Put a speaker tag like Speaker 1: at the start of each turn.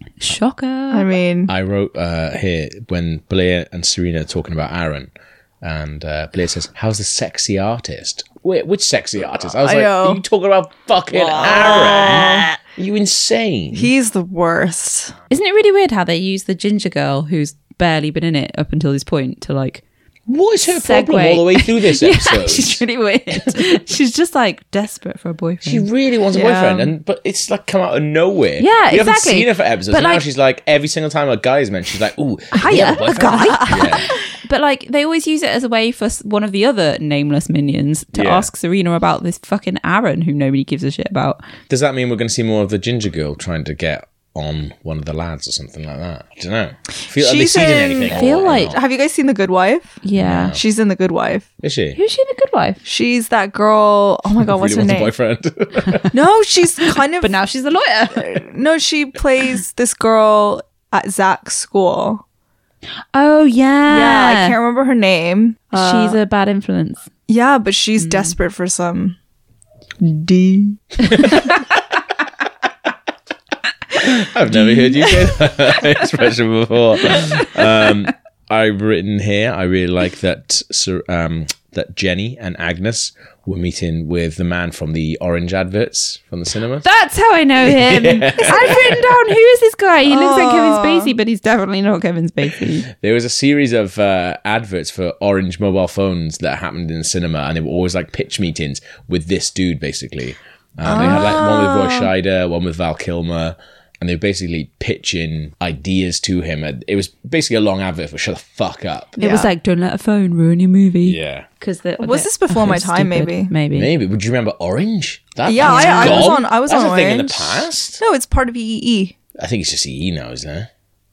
Speaker 1: Shocker.
Speaker 2: I mean,
Speaker 3: I wrote uh, here when Blair and Serena are talking about Aaron, and uh, Blair says, "How's the sexy artist?" Wait, which sexy artist? I was
Speaker 2: I
Speaker 3: like,
Speaker 2: know.
Speaker 3: "Are you talking about fucking Aaron? Are you insane?"
Speaker 2: he's the worst.
Speaker 1: Isn't it really weird how they use the ginger girl who's barely been in it up until this point to like
Speaker 3: what is her problem
Speaker 1: Segue.
Speaker 3: all the way through this episode?
Speaker 1: Yeah, she's really weird. she's just like desperate for a
Speaker 3: she
Speaker 1: boyfriend.
Speaker 3: really wants a
Speaker 2: Yeah.
Speaker 3: boyfriend, and but it's like come out of nowhere.
Speaker 1: Yeah,
Speaker 3: we haven't
Speaker 1: exactly.
Speaker 3: seen her for episodes.
Speaker 1: But,
Speaker 3: and now
Speaker 1: like-
Speaker 3: she's like every single time a guy is meant, she's like, "Ooh,
Speaker 1: Hiya,
Speaker 3: yeah,
Speaker 1: a guy. But like they always use it as a way for s- one of the other nameless minions to
Speaker 3: Yeah.
Speaker 1: ask Serena about this fucking Aaron who nobody gives a shit about.
Speaker 3: Does that mean we're going to see more of the ginger girl trying to get on one of the lads or something like that? I don't know. Feel, have they
Speaker 2: She's
Speaker 3: seen
Speaker 2: in-
Speaker 3: anything?
Speaker 1: Feel
Speaker 3: or
Speaker 1: like-
Speaker 3: not?
Speaker 2: Have you guys seen The Good Wife?
Speaker 1: Yeah.
Speaker 2: She's in The Good Wife.
Speaker 3: is she?
Speaker 1: Who's she in a good wife?
Speaker 2: She's that girl. Oh my god, what's
Speaker 3: really
Speaker 2: her
Speaker 3: wants
Speaker 2: name?
Speaker 3: a boyfriend.
Speaker 2: No, she's kind of
Speaker 1: But now she's a lawyer.
Speaker 2: no. She plays this girl at Zach's school.
Speaker 1: oh
Speaker 2: Yeah,
Speaker 1: yeah.
Speaker 3: Ah.
Speaker 2: I can't remember her name.
Speaker 3: Uh.
Speaker 1: she's a bad influence.
Speaker 2: Yeah, but
Speaker 3: Mm.
Speaker 2: she's desperate for some.
Speaker 1: D.
Speaker 3: I've never heard you say that expression before. Um, I've written here. I really like that. Sir, um, that Jenny and Agnes were meeting with the man from the orange adverts from the cinema.
Speaker 1: That's how I know him. I've written down who is this guy? He looks like Kevin Spacey, but he's definitely not Kevin Spacey.
Speaker 3: There was a series of uh, adverts for orange mobile phones that happened in the cinema, and they were always like pitch meetings with this dude, basically. Um, They had like one with
Speaker 2: Ah.
Speaker 3: Roy Scheider, one with Val Kilmer, and they were basically pitching ideas to him. And It was basically a long advert for "Shut the fuck up."
Speaker 1: It was
Speaker 2: Yeah.
Speaker 1: like, don't let a phone ruin your movie.
Speaker 3: Yeah,
Speaker 1: Because the,
Speaker 2: Was
Speaker 1: the-
Speaker 2: this before my
Speaker 1: it's
Speaker 2: time, maybe?
Speaker 1: Maybe.
Speaker 3: maybe. Would you remember Orange? That,
Speaker 2: Yeah,
Speaker 3: that's
Speaker 2: I- I was
Speaker 3: gone.
Speaker 2: on- I was
Speaker 3: that's
Speaker 2: on
Speaker 3: a thing in the
Speaker 2: Orange.
Speaker 3: past.
Speaker 2: No, it's part of E EEE.
Speaker 3: I think it's just eh? EE now, isn't it?